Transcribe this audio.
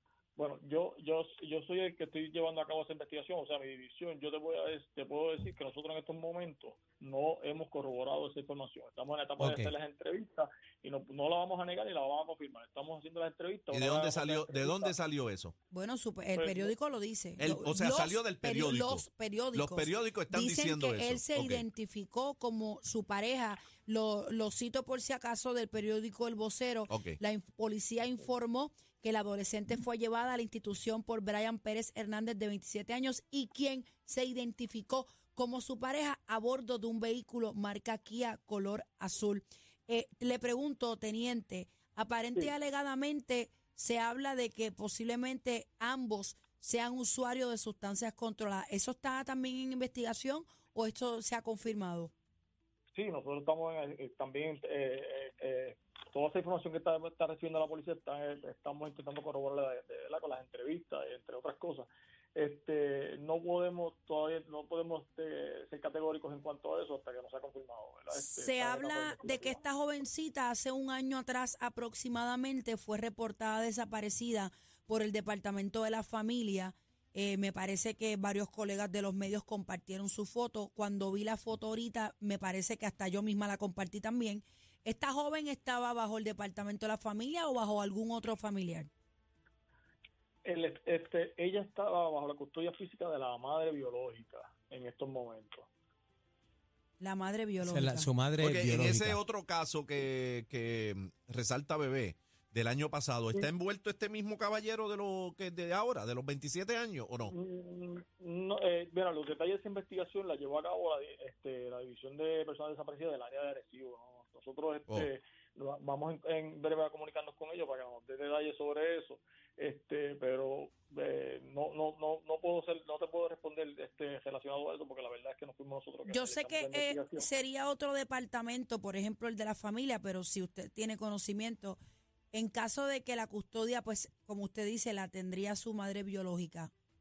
Bueno, yo, yo, yo soy el que estoy llevando a cabo esa investigación, o sea, mi división. Yo te, voy a, des- te puedo decir que nosotros en estos momentos no hemos corroborado esa información. Estamos en la etapa Ok. de hacer las entrevistas y no, no la vamos a negar ni la vamos a confirmar. Estamos haciendo las entrevistas. ¿Y una de vez dónde hagamos las salió, de dónde entrevistas- salió eso? Bueno, su- el Pues, periódico lo dice. el- Lo- o sea, salió del peri- periódico. Los periódicos. Los periódicos están dicen diciendo que eso. él se Ok. identificó como su pareja. Lo, lo cito por si acaso del periódico El Vocero. Ok. La inf- policía informó que la adolescente fue llevada a la institución por Brian Pérez Hernández de 27 años y quien se identificó como su pareja a bordo de un vehículo marca Kia color azul. Eh, le pregunto, teniente, aparente y Sí. alegadamente se habla de que posiblemente ambos sean usuarios de sustancias controladas. ¿Eso está también en investigación o esto se ha confirmado? Sí, nosotros estamos en el- eh, también, eh, eh, eh, toda esa información que está, está recibiendo la policía, está- eh, estamos intentando corroborarla de- de- ¿verdad? con las entrevistas, entre otras cosas. Este, no podemos todavía, no podemos este, ser categóricos en cuanto a eso hasta que no sea confirmado. ¿verdad? Se Este, está en etapa habla de que investigativa. esta jovencita hace un año atrás aproximadamente fue reportada desaparecida por el Departamento de la Familia. Eh, me parece que varios colegas de los medios compartieron su foto. Cuando vi la foto ahorita, me parece que hasta yo misma la compartí también. ¿Esta joven estaba bajo el Departamento de la Familia o bajo algún otro familiar? El- este, ella estaba bajo la custodia física de la madre biológica en estos momentos. La madre biológica. Se la- su madre Porque en biológica. ese otro caso que, que resalta Bebé del año pasado, ¿está envuelto este mismo caballero de lo que de ahora, de los 27 años o no? Mm, No, eh, mira, los detalles de esa investigación la llevó a cabo la, di- este, la División de Personas Desaparecidas del área de Arecibo. ¿no? Nosotros Oh. este, va- vamos en, en breve a comunicarnos con ellos para que nos den detalles sobre eso. Este, pero eh, no, no, no, no puedo ser, no te puedo responder este, relacionado a eso porque la verdad es que no fuimos nosotros. que Yo sé que realizamos la eh, investigación. sería otro departamento, por ejemplo, el de la familia, pero si usted tiene conocimiento, en caso de que la custodia, pues, como usted dice, la tendría su madre biológica,